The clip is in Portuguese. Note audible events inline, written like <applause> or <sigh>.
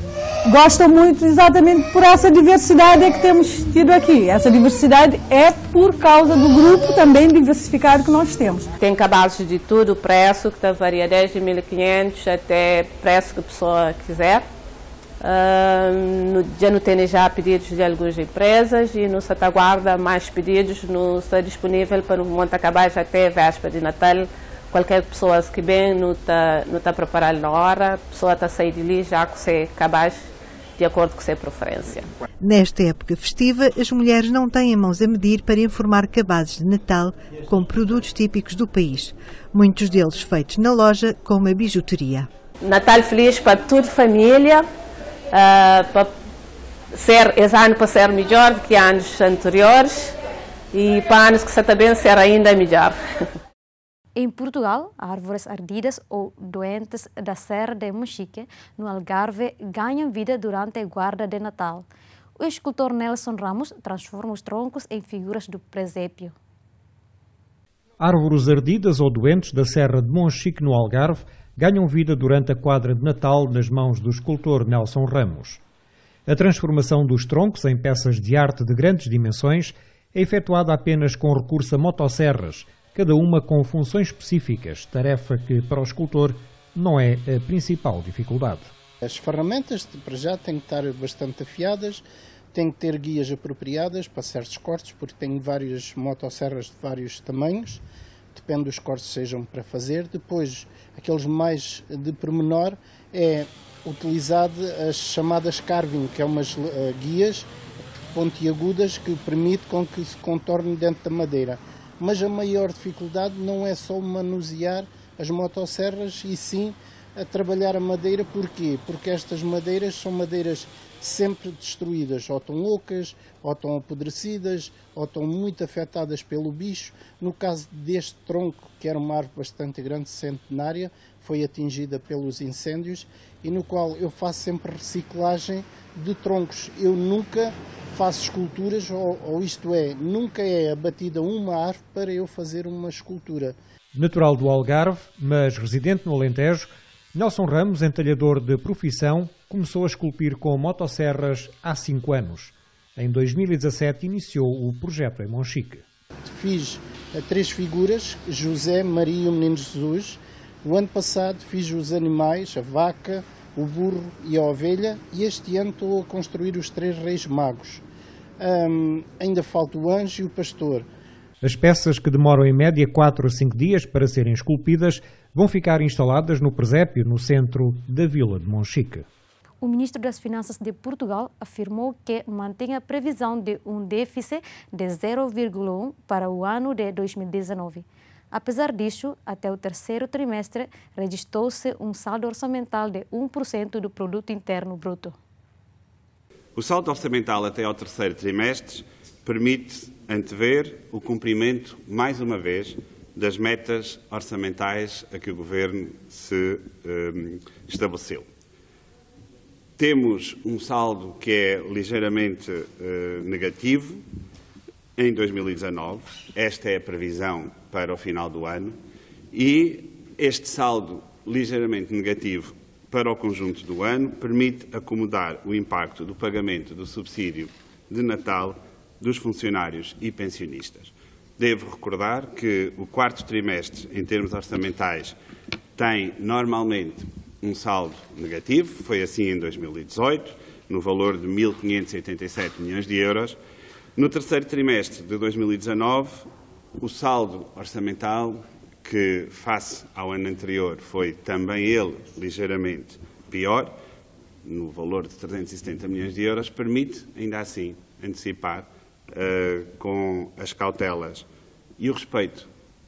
gostam muito exatamente por essa diversidade que temos tido aqui. Essa diversidade é por causa do grupo também diversificado que nós temos. Tem cabazes de tudo, preço que varia desde 1.500 até preço que a pessoa quiser. Uh, no, já no tem já pedidos de algumas empresas e no Sataguarda mais pedidos, no, está disponível para o monta cabaz até véspera de Natal. Qualquer pessoa que vem não está não tá preparado na hora, a pessoa está saindo de ali já com seu cabaz de acordo com a sua preferência. Nesta época festiva, as mulheres não têm mãos a medir para informar cabazes de Natal com produtos típicos do país, muitos deles feitos na loja com uma bijuteria. Natal feliz para toda a família, uh, para ser, esse ano para ser melhor do que anos anteriores e para anos que se também ser ainda melhor. <laughs> Em Portugal, árvores ardidas ou doentes da Serra de Mochique, no Algarve, ganham vida durante a guarda de Natal. O escultor Nelson Ramos transforma os troncos em figuras do presépio. Árvores ardidas ou doentes da Serra de Monchique, no Algarve, ganham vida durante a quadra de Natal nas mãos do escultor Nelson Ramos. A transformação dos troncos em peças de arte de grandes dimensões é efetuada apenas com recurso a motosserras, cada uma com funções específicas, tarefa que para o escultor não é a principal dificuldade. As ferramentas, para já, têm que estar bastante afiadas, têm que ter guias apropriadas para certos cortes, porque tenho várias motosserras de vários tamanhos, depende dos cortes que sejam para fazer. Depois, aqueles mais de pormenor, é utilizado as chamadas carving, que é umas uh, guias pontiagudas que permite com que se contorne dentro da madeira mas a maior dificuldade não é só manusear as motosserras e sim a trabalhar a madeira. Porquê? Porque estas madeiras são madeiras sempre destruídas, ou estão ocas, ou estão apodrecidas, ou estão muito afetadas pelo bicho. No caso deste tronco, que era uma árvore bastante grande, centenária, foi atingida pelos incêndios e no qual eu faço sempre reciclagem de troncos. Eu nunca faço esculturas, ou, ou isto é, nunca é abatida uma árvore para eu fazer uma escultura. Natural do Algarve, mas residente no Alentejo, Nelson Ramos, entalhador de profissão, começou a esculpir com motosserras há cinco anos. Em 2017 iniciou o projeto em Monchique. Fiz três figuras, José, Maria e o Menino Jesus. O ano passado fiz os animais, a vaca, o burro e a ovelha, e este ano estou a construir os três reis magos. Ainda falta o anjo e o pastor. As peças, que demoram em média 4 a 5 dias para serem esculpidas, vão ficar instaladas no presépio no centro da vila de Monchique. O ministro das Finanças de Portugal afirmou que mantém a previsão de um déficit de 0,1 para o ano de 2019. Apesar disso, até o terceiro trimestre, registrou-se um saldo orçamental de 1% do produto interno bruto. O saldo orçamental até ao terceiro trimestre permite antever o cumprimento, mais uma vez, das metas orçamentais a que o Governo se um, estabeleceu. Temos um saldo que é ligeiramente uh, negativo em 2019. Esta é a previsão para o final do ano e este saldo ligeiramente negativo para o conjunto do ano permite acomodar o impacto do pagamento do subsídio de Natal dos funcionários e pensionistas. Devo recordar que o quarto trimestre, em termos orçamentais, tem normalmente um saldo negativo, foi assim em 2018, no valor de 1.587 milhões de euros. No terceiro trimestre de 2019, o saldo orçamental, que face ao ano anterior foi também ele ligeiramente pior, no valor de 370 milhões de euros, permite, ainda assim, antecipar uh, com as cautelas e o respeito